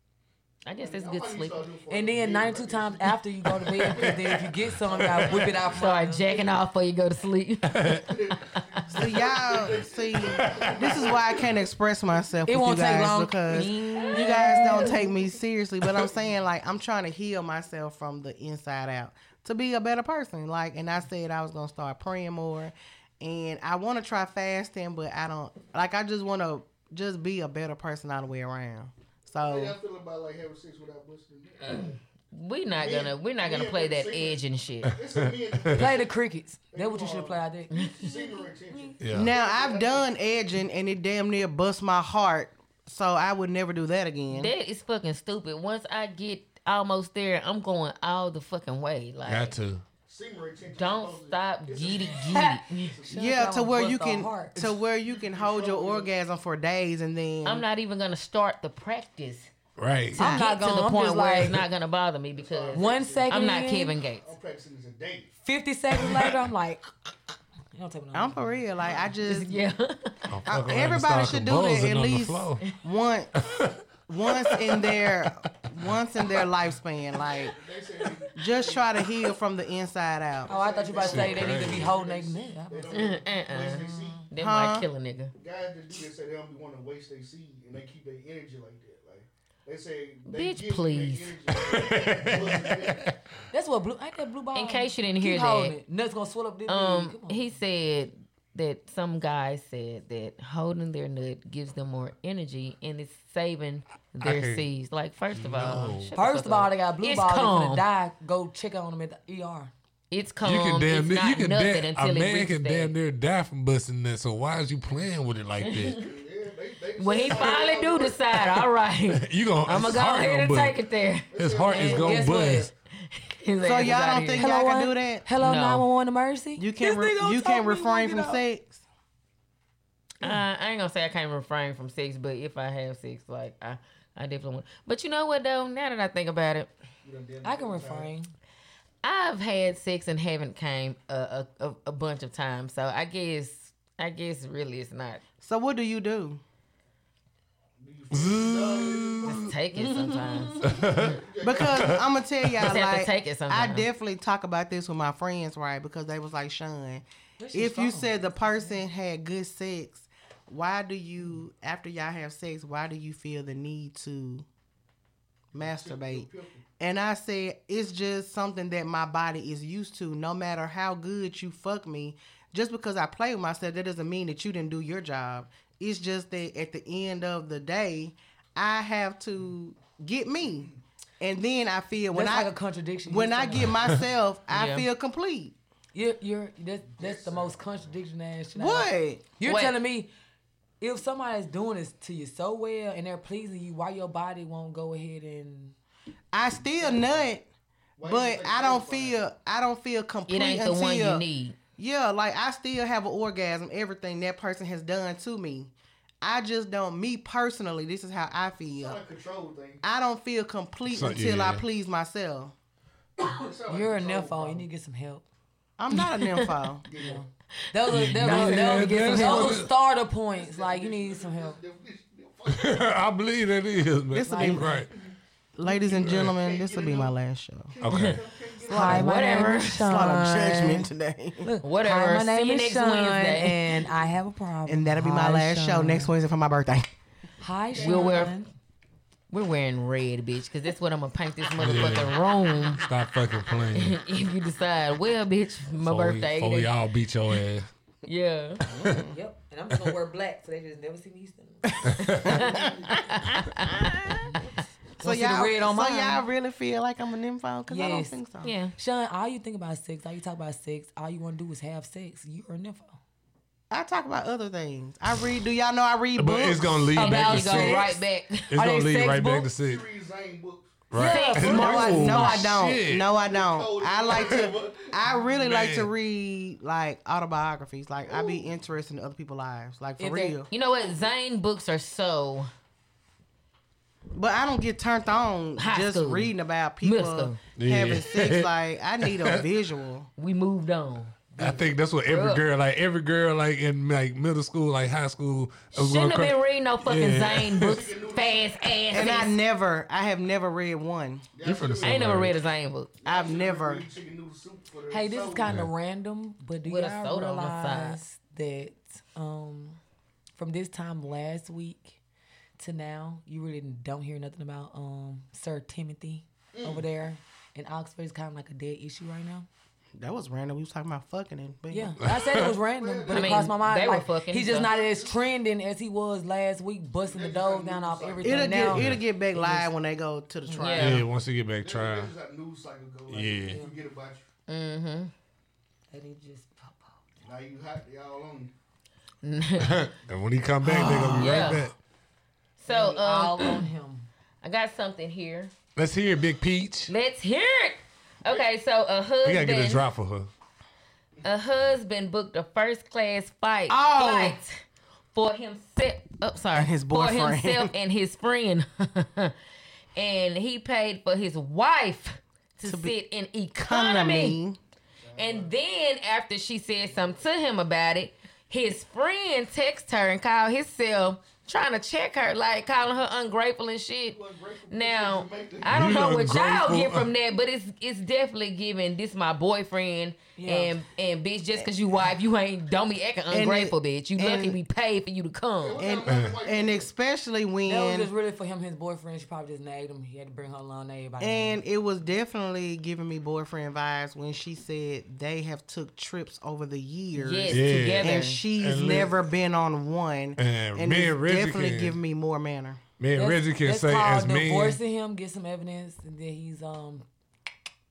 I guess that's good sleep. and then 92 times after you go to bed, 'cause then if you get some, you gotta whip it out. front. Start jacking off before you go to sleep. see y'all. See, this is why I can't express myself. It with won't you take guys long. Mm. because you guys don't take me seriously. But I'm saying like I'm trying to heal myself from the inside out to be a better person. Like, and I said I was gonna start praying more, and I want to try fasting, but I don't like. I just want to just be a better person all the way around. So. we not gonna we not gonna play that edge and shit. Play the crickets. That's what you should have played. out there. Yeah. Now I've done edging and it damn near bust my heart, so I would never do that again. That is fucking stupid. Once I get almost there, I'm going all the fucking way. Like Got to. don't stop giddy giddy. yeah, to That where one you bust the can heart. to where you can hold your orgasm for days and then I'm not even gonna start the practice. Right. I'm not to going the point just where like, it's not gonna bother me because One second. I'm not in, Kevin Gates. 50 seconds later, I'm like, you don't take me no I'm for real. Like I just Yeah. I'm fucking around and everybody start should do that composing at on the least floor. once once in their once in their lifespan. Like, just try to heal from the inside out. Oh, I thought you about to say they need to be holding their man. Uh-uh. They Huh? might kill a nigga. Guys that do this say they don't be wanting to waste their seed and they keep their energy like that. Like they say, they Bitch, give their please. energy like that. That's what blue. Ain't that blue ball? In case you didn't hear Keep holding that, it. Nuts gonna swell up this. um, big. Come on. he said that some guy said that holding their nut gives them more energy and it's saving their can't- seeds. Like, first of all, shut the First fuck of all, up. they got blue It's ball. They calm. finna die. Go check on them at the ER. it's calm. You can damn it's near, not you can nothing damn, until a it man reaches can that. damn near die from busting that. So why is you playing with it like that? When he finally do decide, all right, you gonna I'm gonna his go heart ahead and gonna take it there. bust. His heart is And gonna guess what? bust. His So ass is outta y'all don't here. think Hello, y'all can one- do that? Hello, No. 911 to Mercy. You can't. This Re- nigga gonna you talk can't me, refrain gonna from get out. sex. Uh, I ain't gonna say I can't refrain from sex, but if I have sex, like I, I definitely want. But you know what though? Now that I think about it, I can refrain. I've had sex and haven't came a a, a, a bunch of times, so I guess I guess really it's not So what do you do? just take it sometimes. Because I'm gonna tell y'all, Just have to like, take it I sometime. definitely talk about this with my friends, right? Because they was like, Sean, if you said the person had good sex, why do you, after y'all have sex, why do you feel the need to masturbate? And I said, it's just something that my body is used to. No matter how good you fuck me, just because I play with myself, that doesn't mean that you didn't do your job. It's just that at the end of the day, I have to get me. And then I feel when That's I like a contradiction. when You I said. get myself, I Yeah. feel complete. You're, you're that's, that's the most contradiction ass shit. I know. What? You're What? telling me if somebody's doing this to you so well and they're pleasing you, why your body won't go ahead and I still nut, but I don't feel I don't feel complete It ain't the until one you need. yeah, like I still have an orgasm. Everything that person has done to me, I just don't. Me personally, this is how I feel. Control thing. I don't feel complete So- until I yeah. please myself. you're a nympho, you need to get some help. I'm not a nympho. Those are, those are, Yeah, those are, get that's some- those what are it- starter points. Like you need some help. I believe that is, man. This will be- You right. Ladies and gentlemen, this will be my last show. Okay. Hi, my Whatever. name is Sean. today, Whatever. Hi, my See name you is next Sean, Wednesday. and I have a problem. and that'll be my Hi, last show Sean. next Wednesday for my birthday. Hi, Sean. We'll wear- We're wearing red, bitch, because that's what I'm gonna paint this motherfucking room. Stop fucking playing. If you decide, well, bitch, my Before we- birthday. Before y'all beat your ass. Yeah. Yep, and I'm just gonna wear black so they just never see me. So see the y'all, red on so mine. y'all really feel like I'm a nympho? Because I don't Yes. think so. Yeah. Sean, all you think about is sex, all you talk about is sex, all you want to do is have sex. You are a nympho. I talk about other things. I read. Do y'all know I read But books? it's gonna lead back About to to go six. right back. It's Are gonna they lead sex right back to books? six. Read Zane books. Right. Sex No, I, no, I Oh, don't. shit. No, I don't. I like to. I really like to Man. read like autobiographies. Like I be interested in other people's lives. Like for If they- real. You know what? Zane books are so But I don't get turned on High just school. reading about Middle people school. having Yeah. sex. Like I need a visual. we moved on. I think that's what every girl, like every girl, like in like middle school, like high school, was Shouldn't have gonna been cra- reading no fucking Yeah. Zane books. Fast And I ass. never. I have never read one. You finna I say ain't never that. read a Zane book. I've never. Chicken noodle soup for the Hey, this is kind of random, but do With a y'all soda on the side. realize that um, from this time last week to now, you really don't hear nothing about um, Sir Timothy Mm. over there in Oxford. It's kind of like a dead issue right now. That was random. We was talking about fucking and being- Yeah, I said it was random, but I it mean, crossed my mind. they were like, fucking, he's just so. not as trending as he was last week, busting the dogs down off everything. It'll now, get it'll get back live when they go to the trial. Yeah. Yeah, once you get back trying. This is how the news cycle go. Like, Yeah. Forget about you. and it just pop out. Now you hot. Y'all on you. And when he come back, they gonna be Yeah. right back. So um, all on him. I got something here. Let's hear it, Big Peach. Let's hear it. Okay, so a We gotta get a husband, drop for her. a husband booked a first class flight, Oh. flight for himself. Oh, sorry, And his for boyfriend. himself and his friend, and he paid for his wife to, sit in economy. Economy. And then after she said something to him about it, his friend texted her and called himself trying to check her, like calling her ungrateful and shit. Now, I You don't know what y'all ungrateful. get from that, but it's it's definitely giving this my boyfriend Yeah. and and bitch just cause you wife you ain't don't be acting it- ungrateful, bitch. You lucky and- we paid for you to come. And, and especially That was when just really for him, his boyfriend. She probably just nagged him. He had to bring her along to everybody. and it was definitely giving me boyfriend vibes when she said they have took trips over the years. yes, Yeah. together. And she's And li- never been on one. And and me it's and Reggie definitely can- giving me more manner. Me and That's- Reggie can that's say called as men. divorcing him, get some evidence, and then he's um